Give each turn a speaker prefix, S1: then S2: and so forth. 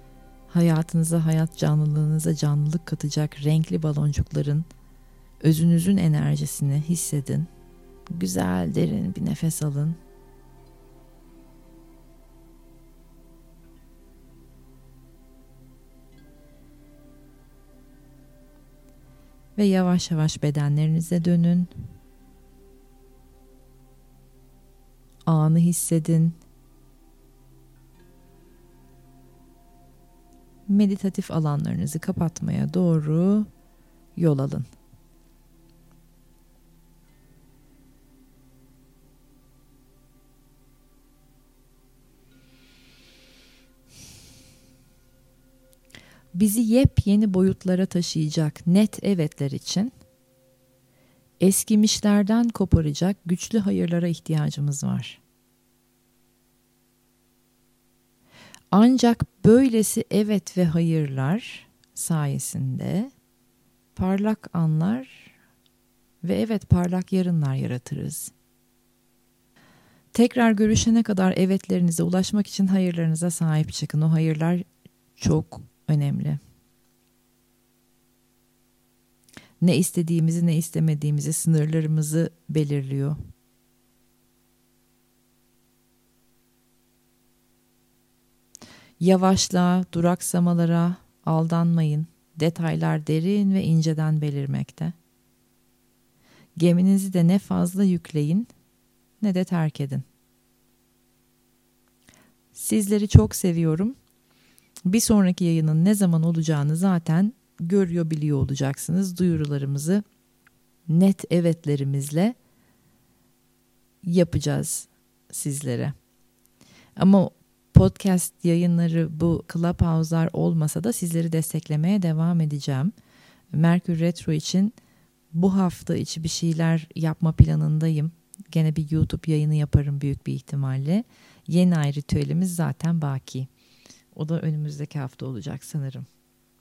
S1: Hayatınıza, hayat canlılığınıza canlılık katacak renkli baloncukların özünüzün enerjisini hissedin. Güzel derin bir nefes alın. Ve yavaş yavaş bedenlerinize dönün. Anı hissedin. Meditatif alanlarınızı kapatmaya doğru yol alın. Bizi yepyeni boyutlara taşıyacak net evetler için eskimişlerden koparacak güçlü hayırlara ihtiyacımız var. Ancak böylesi evet ve hayırlar sayesinde parlak anlar ve evet parlak yarınlar yaratırız. Tekrar görüşene kadar evetlerinize ulaşmak için hayırlarınıza sahip çıkın. O hayırlar çok önemli. Ne istediğimizi ne istemediğimizi sınırlarımızı belirliyor. Yavaşla, duraksamalara aldanmayın. Detaylar derin ve inceden belirmekte. Geminizi de ne fazla yükleyin ne de terk edin. Sizleri çok seviyorum. Bir sonraki yayının ne zaman olacağını zaten görüyor biliyor olacaksınız. Duyurularımızı net evetlerimizle yapacağız sizlere. Ama podcast yayınları bu Clubhouse'lar olmasa da sizleri desteklemeye devam edeceğim. Merkür Retro için bu hafta içi bir şeyler yapma planındayım. Gene bir YouTube yayını yaparım büyük bir ihtimalle. Yeni ay ritüelimiz zaten baki. O da önümüzdeki hafta olacak sanırım.